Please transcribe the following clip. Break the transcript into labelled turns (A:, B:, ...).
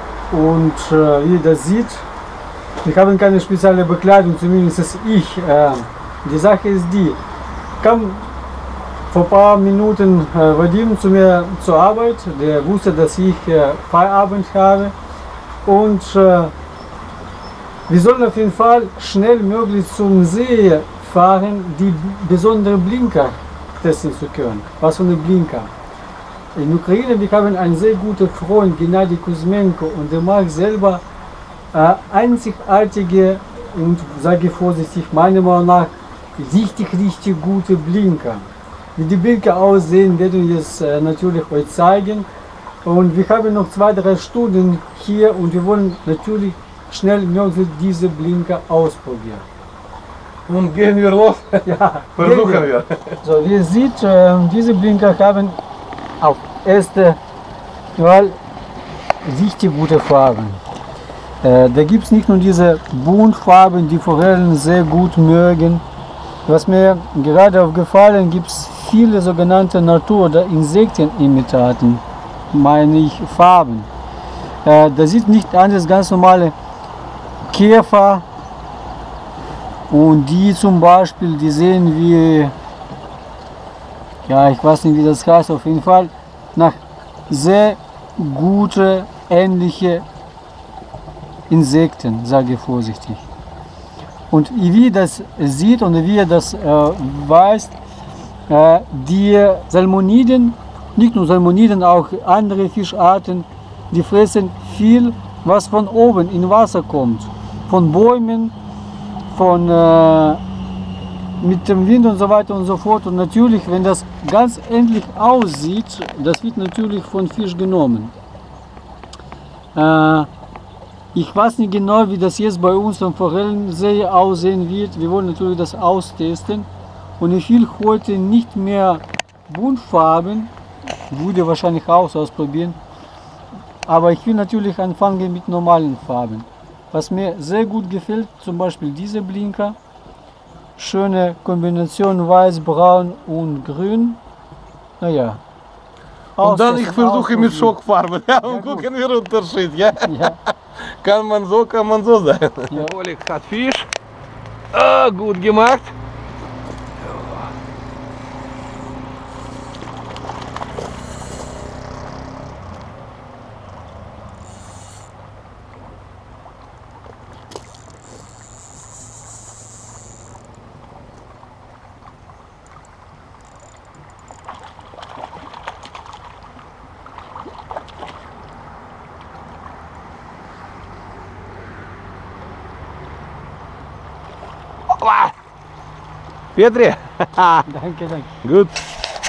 A: und äh, wie ihr das seht, wir haben keine spezielle Bekleidung, zumindest ich. Äh, die Sache ist die, kam vor ein paar Minuten äh, Vadim zu mir zur Arbeit, der wusste, dass ich äh, Feierabend habe und äh, wir sollen auf jeden Fall schnell möglich zum See fahren, die besondere Blinker testen zu können. Was für eine Blinker? In Ukraine, wir haben einen sehr guten Freund, Gennady Kuzmenko, und der macht selber äh, einzigartige und sage vorsichtig, meiner Meinung nach richtig, richtig gute Blinker. Wie die Blinker aussehen, werden wir jetzt äh, natürlich euch zeigen. Und wir haben noch zwei, drei Stunden hier und wir wollen natürlich schnell möglich diese Blinker ausprobieren.
B: Nun gehen wir los.
A: Ja,
B: Versuchen wir.
A: So, wie ihr seht, äh, diese Blinker haben auf erste Wahl richtig gute Farben. Äh, da gibt es nicht nur diese Buntfarben, die Forellen sehr gut mögen. Was mir gerade aufgefallen, gibt es viele sogenannte Natur- oder Insektenimitaten, meine ich, Farben. Äh, das sieht nicht anders ganz normale Käfer und die zum Beispiel, die sehen wie, ja, ich weiß nicht, wie das heißt, auf jeden Fall nach sehr gute, ähnliche Insekten, sage ich vorsichtig. Und wie das sieht und wie ihr das äh, weiß, äh, die Salmoniden, nicht nur Salmoniden, auch andere Fischarten, die fressen viel, was von oben in Wasser kommt. Von Bäumen, von äh, mit dem Wind und so weiter und so fort. Und natürlich, wenn das ganz ähnlich aussieht, das wird natürlich von Fisch genommen. Äh, ich weiß nicht genau, wie das jetzt bei uns am Forellensee aussehen wird. Wir wollen natürlich das austesten. Und ich will heute nicht mehr Buntfarben, würde wahrscheinlich auch ausprobieren. Aber ich will natürlich anfangen mit normalen Farben. Was mir sehr gut gefällt, zum Beispiel diese Blinker. Schöne Kombination weiß, braun und grün. Naja.
B: Und dann ich versuche mit. Schockfarben. Ja, und
A: Ja,
B: gucken wir Unterschied. Ja?
A: Ja,
B: Kann man so, kann man so sein.
A: Ja.
B: Oleg hat Fisch. Ah, gut gemacht. Opa! Petri,
A: danke, danke.
B: gut.